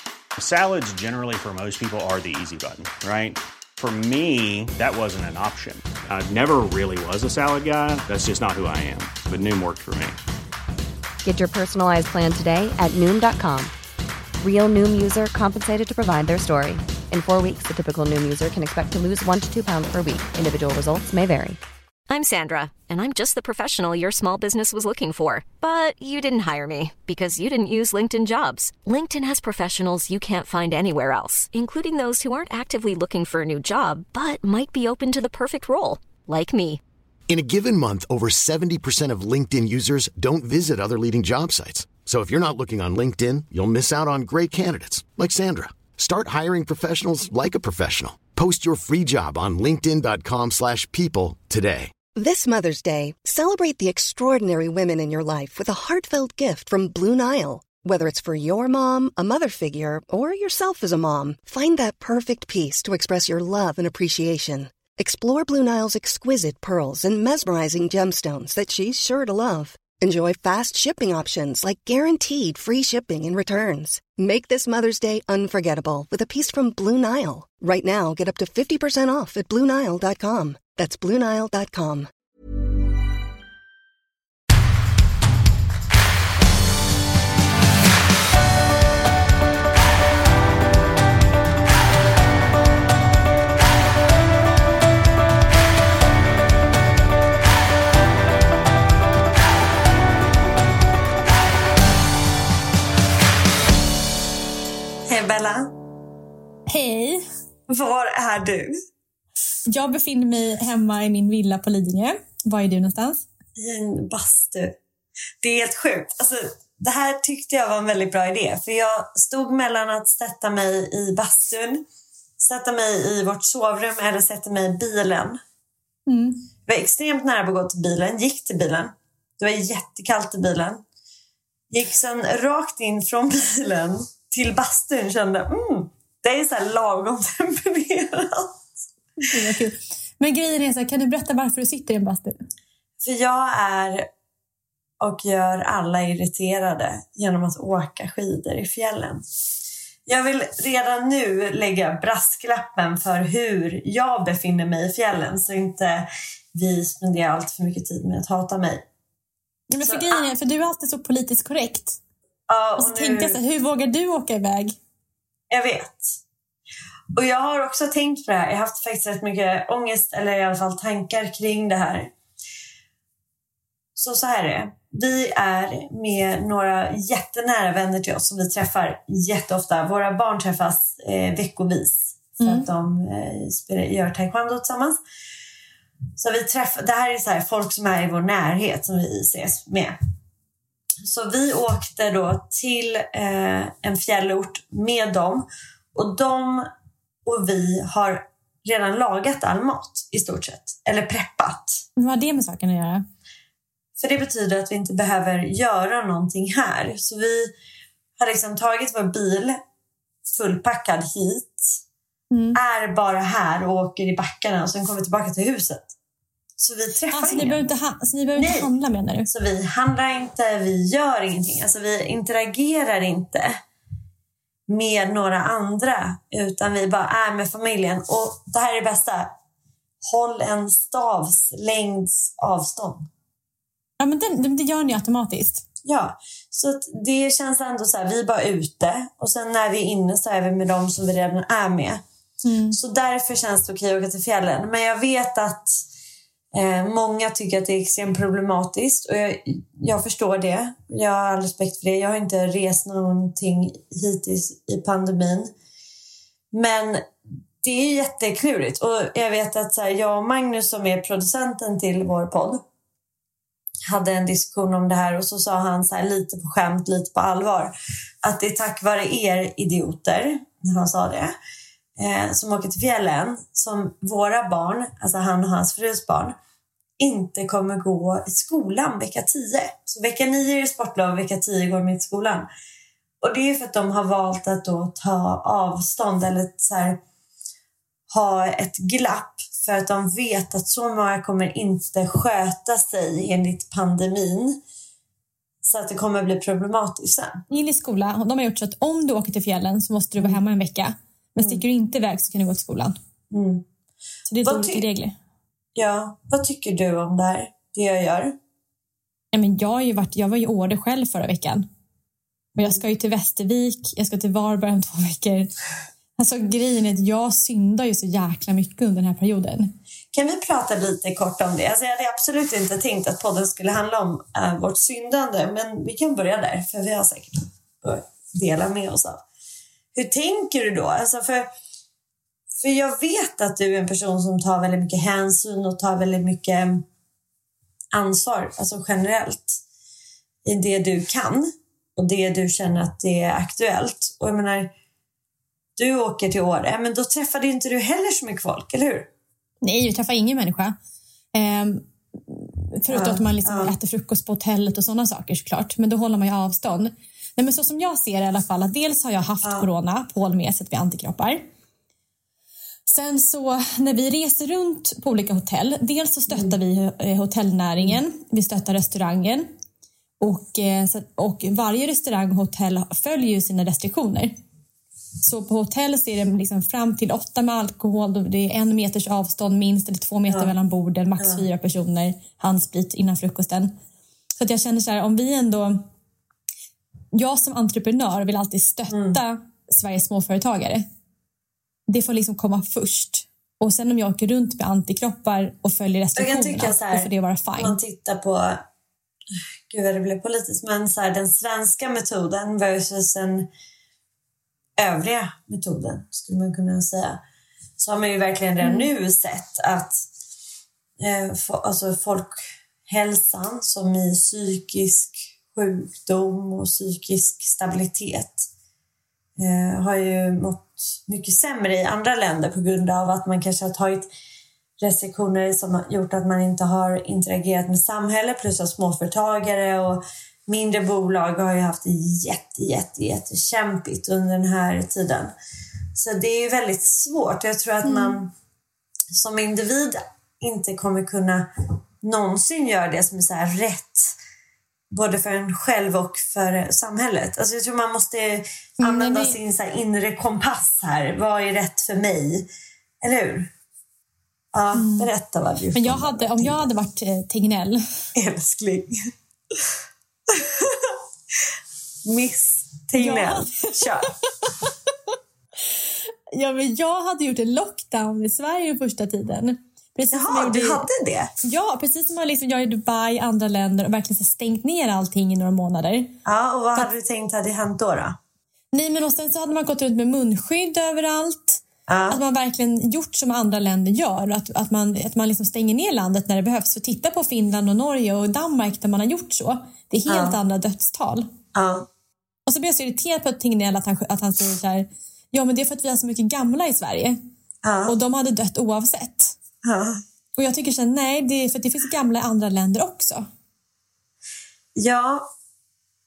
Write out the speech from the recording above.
Salads, generally, for most people, are the easy button, right? For me, that wasn't an option. I never really was a salad guy. That's just not who I am. But Noom worked for me. Get your personalized plan today at Noom.com. Real Noom user compensated to provide their story. In four weeks, the typical Noom user can expect to lose one to two pounds per week. Individual results may vary. I'm Sandra, and I'm just the professional your small business was looking for. But you didn't hire me because you didn't use LinkedIn jobs. LinkedIn has professionals you can't find anywhere else, including those who aren't actively looking for a new job but might be open to the perfect role, like me. In a given month, over 70% of LinkedIn users don't visit other leading job sites. So if you're not looking on LinkedIn, you'll miss out on great candidates like Sandra. Start hiring professionals like a professional. Post your free job on linkedin.com/people today. This Mother's Day, celebrate the extraordinary women in your life with a heartfelt gift from Blue Nile. Whether it's for your mom, a mother figure, or yourself as a mom, find that perfect piece to express your love and appreciation. Explore Blue Nile's exquisite pearls and mesmerizing gemstones that she's sure to love. Enjoy fast shipping options like guaranteed free shipping and returns. Make this Mother's Day unforgettable with a piece from Blue Nile. Right now, get up to 50% off at BlueNile.com. That's BlueNile.com. Hej Bella. Hej! Var är du? Jag befinner mig hemma i min villa på Lidingö. Var är du någonstans? I en bastu. Det är helt sjukt. Alltså, det här tyckte jag var en väldigt bra idé. För jag stod mellan att sätta mig i bastun, sätta mig i vårt sovrum eller sätta mig i bilen. Mm. Jag var extremt nära på att gå till bilen, gick till bilen. Det var jättekallt i bilen. Gick sen rakt in från bilen till bastun kände mm, det är så här lagom tempererat. Men grejen är så här, kan du berätta varför du sitter i en bastu? För jag är och gör alla irriterade genom att åka skidor i fjällen. Jag vill redan nu lägga brasklappen för hur jag befinner mig i fjällen så inte vi spenderar allt för mycket tid med att hata mig. Ja, men för, Så, grejen är, för du är alltid så politiskt korrekt. Ja, Och så och tänkte jag så här, hur vågar du åka iväg? Jag vet. Och jag har också tänkt på det här. Jag har haft faktiskt rätt mycket ångest, eller i alla fall tankar kring det här. Så så här är det. Vi är med några jättenära vänner till oss som vi träffar jätteofta. Våra barn träffas eh, veckovis för Mm. att de eh, gör taekwondo tillsammans. Så vi träffar, det här är så här, folk som är i vår närhet som vi ses med. Så vi åkte då till eh, en fjällort med dem och de och vi har redan lagat all mat i stort sett. Eller preppat. Vad har det med saken att göra? För det betyder att vi inte behöver göra någonting här. Så vi har liksom tagit vår bil fullpackad hit. Mm. Är bara här och åker i backarna och sen kommer vi tillbaka till huset. Så vi träffar Alltså, ni ingen. behöver inte, ha, alltså, ni behöver inte handla menar du? Så vi handlar inte, vi gör ingenting. Alltså vi interagerar inte med några andra. Utan vi bara är med familjen. Och det här är det bästa. Håll en stavs längds avstånd. Ja, men det, det gör ni automatiskt. Ja, så det känns ändå så här, vi är bara ute och sen när vi är inne så är vi med dem som vi redan är med. Mm. Så därför känns det okej att åka till fjällen. Men jag vet att Eh, många tycker att det är extremt problematiskt och jag, jag förstår det. Jag har all respekt för det. Jag har inte rest någonting hittills i pandemin. Men det är jätteklurigt och jag vet att så här, jag och Magnus som är producenten till vår podd hade en diskussion om det här och så sa han så här, lite på skämt, lite på allvar att det är tack vare er idioter, när han sa det, eh, som åker till fjällen som våra barn, alltså han och hans frus barn, inte kommer gå i skolan vecka 10. Så vecka 9 är det sportlov och vecka 10 går de inte i skolan. Och det är för att de har valt att då ta avstånd eller så här, ha ett glapp för att de vet att så många kommer inte sköta sig enligt pandemin. Så att det kommer bli problematiskt sen. Gillis skola, de har gjort så att om du åker till fjällen så måste du vara hemma en vecka. Men sticker du inte iväg så kan du gå till skolan. Mm. Så det är Vad olika regler. Ja, vad tycker du om det här? Det jag gör? Nej, men jag, har ju varit, jag var i Åre själv förra veckan. Och jag ska ju till Västervik, jag ska till Varberg om två veckor. Alltså grejen är att jag syndar ju så jäkla mycket under den här perioden. Kan vi prata lite kort om det? Alltså jag hade absolut inte tänkt att podden skulle handla om äh, vårt syndande, men vi kan börja där, för vi har säkert att dela med oss av. Hur tänker du då? Alltså för, för jag vet att du är en person som tar väldigt mycket hänsyn och tar väldigt mycket ansvar, alltså generellt, i det du kan och det du känner att det är aktuellt. Och jag menar, du åker till Åre, men då träffade inte du heller så mycket folk, eller hur? Nej, jag träffar ingen människa. Ehm, förutom Ja, att man liksom ja. äter frukost på hotellet och sådana saker såklart. Men då håller man ju avstånd. Nej, men så som jag ser det i alla fall, att dels har jag haft corona, Paul med sig att vi antikroppar. Sen så när vi reser runt på olika hotell, dels så stöttar vi eh, hotellnäringen, vi stöttar restaurangen och, eh, och varje restaurang och hotell följer ju sina restriktioner. Så på hotell så är det liksom fram till åtta med alkohol, det är en meters avstånd minst eller två meter mellan borden, max fyra personer, handsprit innan frukosten. Så att jag känner så här, om vi ändå... Jag som entreprenör vill alltid stötta Sveriges småföretagare. Det får liksom komma först. Och sen om jag åker runt med antikroppar och följer restriktionerna, då får det vara om fine. man tittar på, gud vad det blev politiskt, men så här, den svenska metoden versus den övriga metoden, skulle man kunna säga. Så har man ju verkligen redan nu sett att eh, fo- alltså folkhälsan som i psykisk sjukdom och psykisk stabilitet eh, har ju mått mycket sämre i andra länder på grund av att man kanske har tagit restriktioner som har gjort att man inte har interagerat med samhället plus att småföretagare och mindre bolag har ju haft det jätte, jätte, jättekämpigt under den här tiden. Så det är ju väldigt svårt. Jag tror att man som individ inte kommer kunna någonsin göra det som är så rätt både för en själv och för samhället. Alltså jag tror man måste använda det- sin så här inre kompass här. Vad är rätt för mig? Eller hur? Ja, berätta vad du Mm. Men jag hade, om jag hade varit eh, Tegnell Älskling. Miss Tegnell. Kör. Ja, men jag hade gjort en lockdown i Sverige första tiden. Precis som jag Jaha, du hade det? Ja, precis som man liksom gör i Dubai, andra länder och verkligen stängt ner allting i några månader. Ja, och vad hade du tänkt hade hänt då? då? Nej, men och sen så hade man gått runt med munskydd överallt. Ja. Att man verkligen gjort som andra länder gör. Att, att man, att man liksom stänger ner landet när det behövs. För titta på Finland och Norge och Danmark där man har gjort så. Det är helt Ja. andra dödstal. Ja. Och så blir jag så irriterad på Tegnell att han, att han säger så här. Ja, men det är för att vi har så mycket gamla i Sverige. Och de hade dött oavsett. Ja. Och jag tycker så här, nej, det för det finns gamla i andra länder också. Ja,